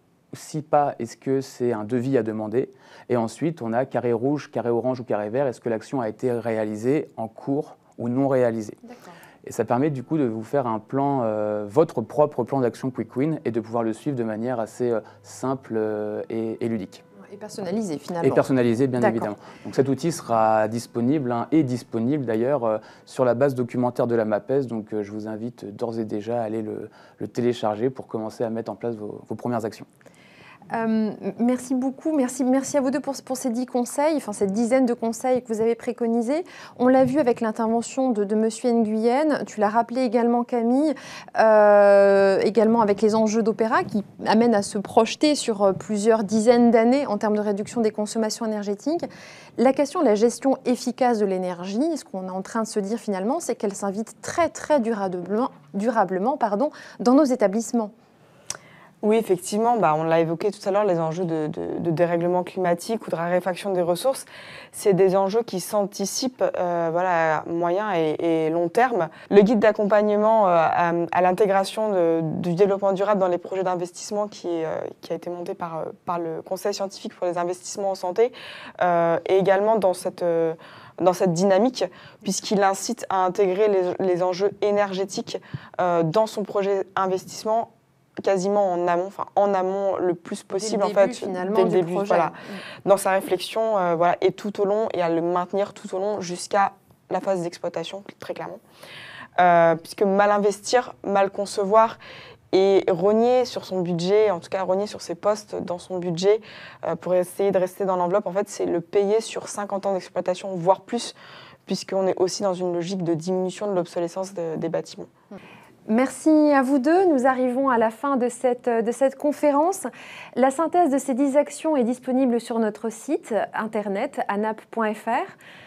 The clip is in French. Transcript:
si pas, est-ce que c'est un devis à demander Et ensuite, on a carré rouge, carré orange ou carré vert. Est-ce que l'action a été réalisée en cours ou non réalisée et ça permet du coup de vous faire un plan, euh, votre propre plan d'action Quick Win et de pouvoir le suivre de manière assez euh, simple euh, et, ludique. Et personnalisé finalement. Et personnalisé, bien évidemment. Donc cet outil sera disponible hein, et disponible d'ailleurs sur la base documentaire de la MAPES. Donc je vous invite d'ores et déjà à aller le, télécharger pour commencer à mettre en place vos premières actions. Euh, merci beaucoup, merci, merci à vous deux pour, ces dix conseils, enfin cette dizaine de conseils que vous avez préconisés. On l'a vu avec l'intervention de, de Monsieur Nguyen, tu l'as rappelé également Camille, euh, également avec les enjeux d'opéra qui amènent à se projeter sur euh, plusieurs dizaines d'années en termes de réduction des consommations énergétiques. La question de la gestion efficace de l'énergie, ce qu'on est en train de se dire finalement, c'est qu'elle s'invite très très durablement, durablement pardon, dans nos établissements. Oui, effectivement, bah, on l'a évoqué tout à l'heure, les enjeux de, dérèglement climatique ou de raréfaction des ressources, c'est des enjeux qui s'anticipent euh, voilà, à moyen et, long terme. Le guide d'accompagnement euh, à, l'intégration du développement durable dans les projets d'investissement qui, euh, a été monté par, le Conseil scientifique pour les investissements en santé est également dans cette dynamique, puisqu'il incite à intégrer les, enjeux énergétiques dans son projet investissement quasiment en amont, enfin en amont le plus possible en fait, finalement, dès le début, voilà, mm. dans sa réflexion, euh, voilà, et tout au long, et à le maintenir tout au long jusqu'à la phase d'exploitation, très clairement. Euh, puisque mal investir, mal concevoir et rogner sur son budget, en tout cas rogner sur ses postes dans son budget euh, pour essayer de rester dans l'enveloppe, en fait, c'est le payer sur 50 ans d'exploitation, voire plus, puisqu'on est aussi dans une logique de diminution de l'obsolescence des bâtiments. Mm. Merci à vous deux. Nous arrivons à la fin de cette, conférence. La synthèse de ces 10 actions est disponible sur notre site internet anap.fr.